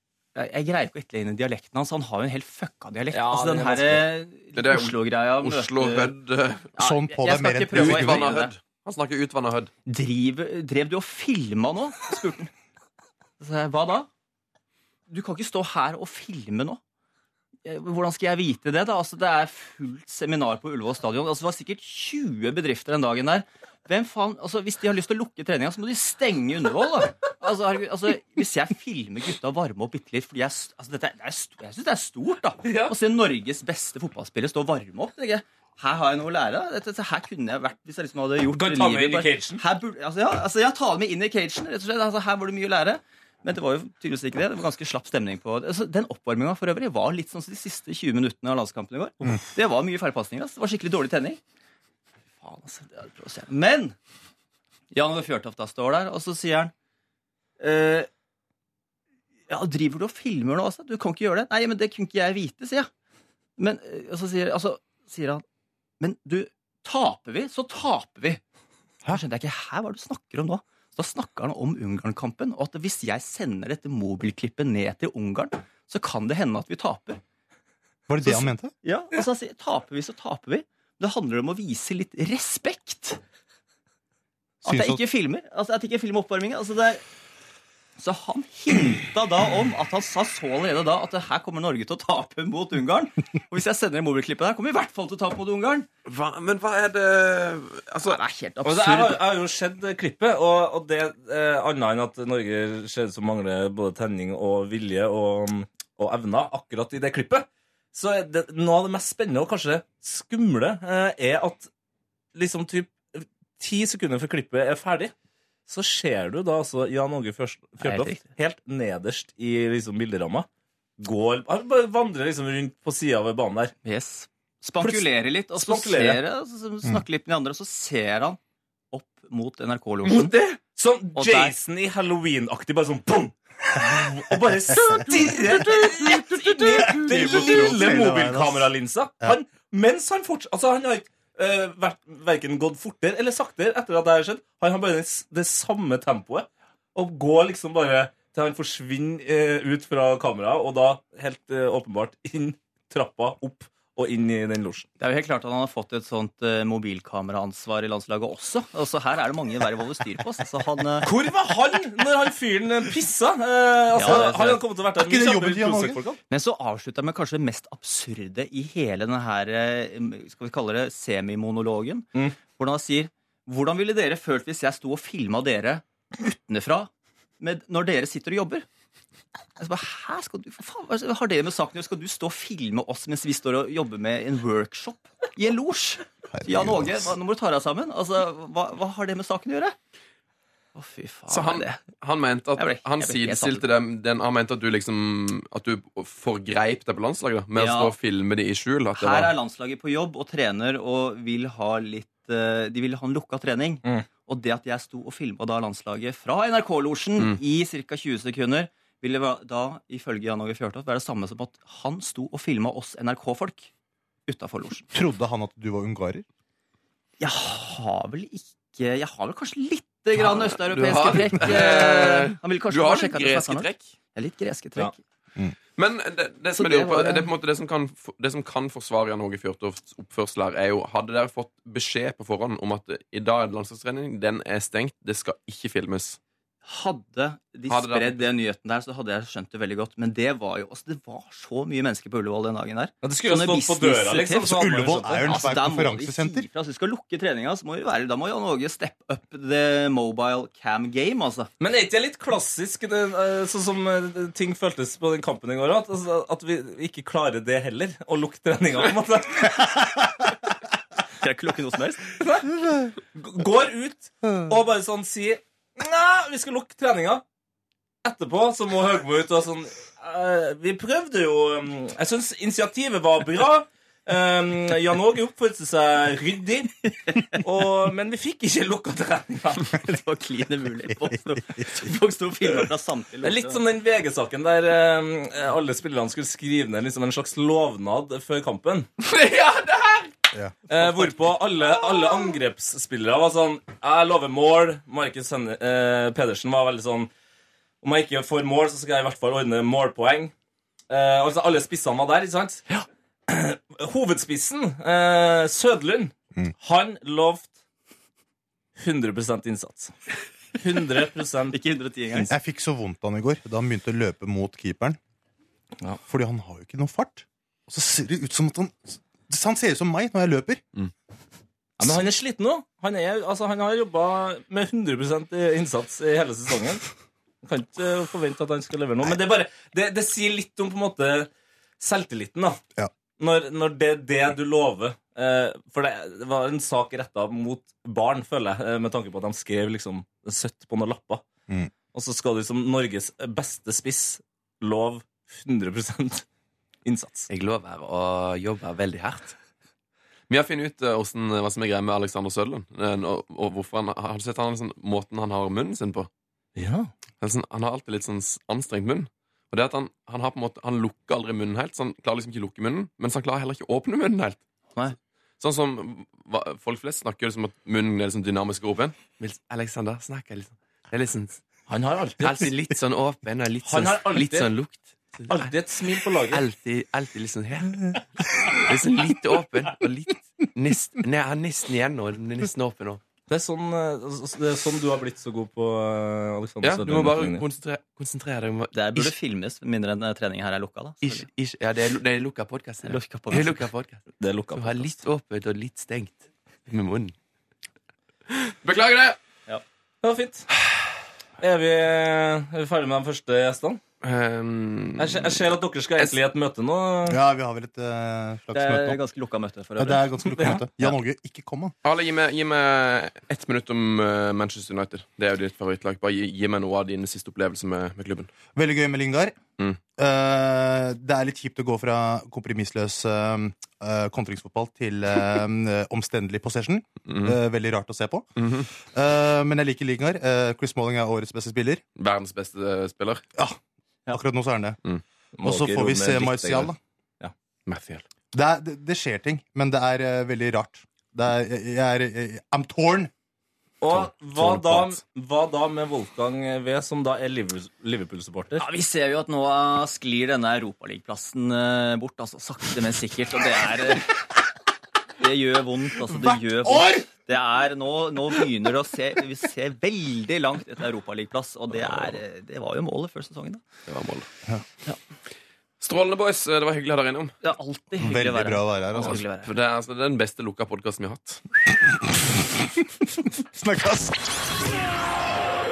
jeg, jeg greier ikke å etterligne dialekten hans. Han har jo en helt fucka dialekt. Ja, altså det den er her Det eh, er Oslo-greia møter- Oslo Hødd. eh, Ja, Sånn på jeg- jeg deg mer skal ikke enn prøve å Utvanna etterligne Hødd. det. Han snakker utvanna Hødd. Driv, drev du og filma nå? spurte han. Så sa jeg, Hva da? Du kan ikke stå her og filme nå. Eh, Hvordan skal jeg vite det? da? Altså, det er fullt seminar på Ullevål stadion. Altså, det var sikkert 20 bedrifter den dagen der. Hvem faen, altså Hvis de har lyst til å lukke treninga, så må de stenge Ullevål. da. Altså, herregud, altså, hvis jeg filmer gutta varme opp bitte litt fordi jeg, s- altså, dette, er- det er, sto- jeg syns det er stort da, Ja. å se Norges beste fotballspiller stå og varme opp. tenker jeg. Her har jeg noe å lære. da. Dette, her kunne jeg vært hvis jeg liksom hadde gjort Du kan ta med livet inn i bare- cagen. Her burde, altså, ja, altså, jeg tar det med inn i cagen. Rett og slett. Altså, her var det mye å lære. Men det var jo tydeligvis ikke det. Det var ganske slapp stemning på altså, Den oppvarminga for øvrig var litt sånn som de siste 20 minuttene av landskampen i går. Det var mye feilpasninger. Altså. Det var skikkelig dårlig tenning. Faen, altså, det er provoserende. Men Jan Ove Fjørtoft da står der, og så sier han eh, ja, Driver du og filmer nå også? Du kan ikke gjøre det. Nei, men det kunne ikke jeg vite, sier jeg. Men, eh, og så sier, altså, sier han Men du, taper vi, så taper vi. Da skjønte jeg ikke, hæ, hva er det du snakker om nå? Så da snakker han om Ungarn-kampen, og at hvis jeg sender dette mobilklippet ned til Ungarn, så kan det hende at vi taper. Var det det han mente? Ja, altså han sier, taper vi, så taper vi. Men det handler om å vise litt respekt. At jeg Synes ikke filmer. Altså, at jeg ikke filmer oppvarmingen. Altså, det er... Så han hinta da om at han sa så allerede da at her kommer Norge til å tape mot Ungarn. Og hvis jeg sender inn mobilklippet der, kommer vi i hvert fall til å tape mot Ungarn. Hva, men hva er det Altså, Det er helt Og det, jeg, har, absurd. jeg har jo sett eh, klippet, og, og det eh, annet enn at Norge ser ut som mangler både tenning og vilje og, og evner akkurat i det klippet, så er det, noe av det mest spennende og kanskje skumle eh, er at liksom typ ti sekunder før klippet er ferdig, så ser du da altså Jan Åge Fjørst- helt Fjørtoft riktig. helt nederst i liksom bilderamma. Går, han bare vandrer liksom rundt på sida av banen der. Yes. Spankulere litt, og så Spankulere. ser jeg, så snakke litt med de andre, og så ser han opp mot Mot NRK-losjen. det! Som Og der- Jason i Halloween-aktig, bare sånn boom! Og bare stirrer rett i den lille altså. mobilkameralinsa. Han, mens han fortsatt Altså, han har ikke eh, vært verken gått fortere eller saktere etter at det har skjedd. Han har bare det, s- det samme tempoet. Og går liksom bare til han forsvinner eh, ut fra kameraet, og da helt eh, åpenbart inn trappa, opp og inn i den losjen. Det er jo helt klart at han har fått et sånt eh, mobilkameraansvar i landslaget også. Altså, her er det mange verv over styr på. Altså, han, eh, Hvor var han når han fyren eh, pissa? Eh, altså, Ja, det er han hadde kommet til å vært der ikke det mye jobben kjappere til Jan enn Åge? Prosec-folkene. men så avslutter jeg med kanskje det mest absurde i hele denne her, eh, skal vi kalle det, semimonologen. Mm. Hvordan han sier Hvordan ville dere følt hvis jeg sto og filma dere utenfra med, når dere sitter og jobber? Jeg så bare, Hæ? Skal du, for faen, hva har det med saken å gjøre? Skal du stå og filme oss mens vi står og jobber med en workshop i en losj? Jan Åge, hva- nå må du ta deg sammen. Altså, hva, hva har det med saken å gjøre? Å, fy faen. så han, det. han mente at Jeg ble- Han jeg ble helt sidestilte dem den, Han mente at du liksom At du forgreip deg på landslaget da, med å Ja. stå og filme de i skjul. At det Her var, er landslaget på jobb og trener og vil ha litt eh, De vil ha en lukka trening. Mm. Og det at jeg sto og filma da landslaget fra NRK-losjen i ca. 20 sekunder, ville va- da ifølge Jan Åge Fjørtoft være det samme som at han sto og filma oss NRK-folk utafor losjen. Trodde han at du var ungarer? Jeg har vel ikke Jeg har vel kanskje lite grann har- østeuropeiske trekk. eh, Han ville du kanskje har bare litt sjekke at jeg greske snakket norsk. trekk. Jeg er litt greske trekk. Men det, det som Så jeg lurer det på var det det. er på en måte det som kan, for- det som kan forsvare Jan Åge Fjørtofts oppførsel her, er jo Hadde dere fått beskjed på forhånd om at i dag er det landslagstrening, den er stengt, det skal ikke filmes? Hadde de Hadde det- spredd den nyheten der, så hadde jeg skjønt det veldig godt. Men det var jo altså, Det var så mye mennesker på Ullevål den dagen der. Ja, det skulle jo Sånne stått på døra, business- Altså, liksom. Så hadde man jo Ullevål skjønt det. er jo en svær der må de konferansesenter. si fra. Altså, vi skal lukke treninga, så må vi være Da må Jan Åge steppe up the mobile cam game, altså. Men er ikke det litt klassisk, det, eh, sånn som eh, ting føltes på den kampen i går, at, altså, at vi ikke klarer det heller? Å lukke treninga, på en måte. Skal jeg ikke lukke noe som helst? G- Går ut og bare sånn sier Nei, vi skal lukke treninga. Etterpå så må Høgmo ut og sånn «Eh, Vi prøvde jo mm, Jeg syns initiativet var bra. Um, Jan Åge oppførte seg ryddig, og, men vi fikk ikke lukka treninga. Det var klin umulig. Folk sto- Folk sto og filma fra samtlige Det er litt som den VG-saken der eh, alle spillerne skulle skrive ned liksom en slags lovnad før kampen. ja, det her! Ja. Eh, hvorpå alle, alle angrepsspillere var sånn Jeg lover mål. Markus Henne- eh, Pedersen var veldig sånn Om jeg ikke får mål, så skal jeg i hvert fall ordne målpoeng. Eh, altså, alle spissene var der, ikke sant? Hovedspissen, eh, Sødlund, han lovte 100 innsats. 100 Ikke 110 engang. Jeg fikk så vondt av han i går da han begynte å løpe mot keeperen. Ja. Fordi han har jo ikke noe fart. Og så ser det ut som at han Han ser ut som meg når jeg løper. Ja, men han er sliten nå. Han, er, altså, han har jobba med 100 i- innsats i hele sesongen. Man kan ikke eh, forvente at han skal levere noe. Men det, er bare, det, det sier litt om på en måte selvtilliten, da. Ja. Når, når det er det du lover. Eh, for det, det var en sak retta mot barn, føler jeg, eh, med tanke på at de skrev liksom søtt på noen lapper. Mm. Og så skal du som Norges beste spiss love 100 innsats. Jeg lover her å jobbe veldig hardt. Vi har funnet ut eh, hvordan, hva som er greia med Alexander Sødlund. eh, Og, og hvorfor han, har du sett han, liksom, måten han har munnen sin på? Ja. Han, er sånn, han har alltid litt sånn s- anstrengt munn. Og det er at han, han, har på en måte, han lukker aldri munnen helt, så han klarer liksom ikke å lukke munnen. Mens han klarer heller ikke å åpne munnen helt. Nei. Sånn som hva- folk flest snakker jo liksom at munnen er liksom dynamisk og åpen. Mens Alexander snakker liksom Det er liksom Han har alltid, alltid litt sånn åpen og litt Han sånn, har alltid- litt sånn lukt. alltid et smil på laget. Alltid, alltid liksom her. Liksom litt åpen og litt nest, Nei, han er nesten igjen nå. Den er Nesten åpen nå. Det er, sånn, eh, det er sånn du har blitt så god på eh, Alexander Ja, du må Søderlund. bare konsentrere, konsentrere deg. om å- Det burde Ikke- filmes, mindre enn trening her er lukka. da ikke- ikke- Ja, det er, lu- det er lukka podkast. Det Lukka på er lukka podcast. Det er lukka Du på. har litt åpent og litt stengt med munnen. Beklager det! Det var fint. Er vi, er vi ferdige med de første gjestene? Um, Jeg, ser- jeg ser at dere skal egentlig i et møte nå. Ja, vi har vel et eh, slags Det møte er nå. ganske lukka møte. for Ja, det øvrig er ganske lukket møte. Jan Åge, ikke kom, han. Ale, gi meg, gi meg ett minutt om eh, Manchester United. Det er jo ditt favorittlag. Bare gi, gi meg noe av dine siste opplevelser med, med klubben. Veldig gøy med Lingard. Mm. Eh, det er litt kjipt å gå fra kompromissløs eh, eh, kontringsfotball til eh, omstendelig possession. Mm. Mhm. Eh, veldig rart å se på. Mm-hmm. Mhm. Eh, men jeg liker Lingard. Eh, Chris Malling er årets beste spiller. Verdens beste eh, spiller. Akkurat nå så er han det. Mm. Må Og så dere får vi roe se ned litt, Martial, jeg. da. Mathiel. Det, er, det, det skjer ting, men det er eh, veldig rart. Det er, jeg, jeg er jeg, I'm torn. Og hva Tom da, Potts. hva da med Wolfgang V, som da er Liver- Liverpool-supporter? Ja, Vi ser jo at nå eh, sklir denne europaligaplassen eh, bort, altså sakte, men sikkert. Og det er eh, Det gjør vondt. altså det gjør vondt. Det er, nå, nå begynner det å se Vi ser veldig langt etter europaligaplass, og det, er, eh, det var jo målet før sesongen. da. Det var målet. Strålende, boys. Eh, Det var hyggelig å ha dere innom. Det er alltid hyggelig Veldig å være bra her. å være her. Altså. Hyggelig å være her. For det er altså, det er den beste lukka podkasten vi har hatt. Snakkes!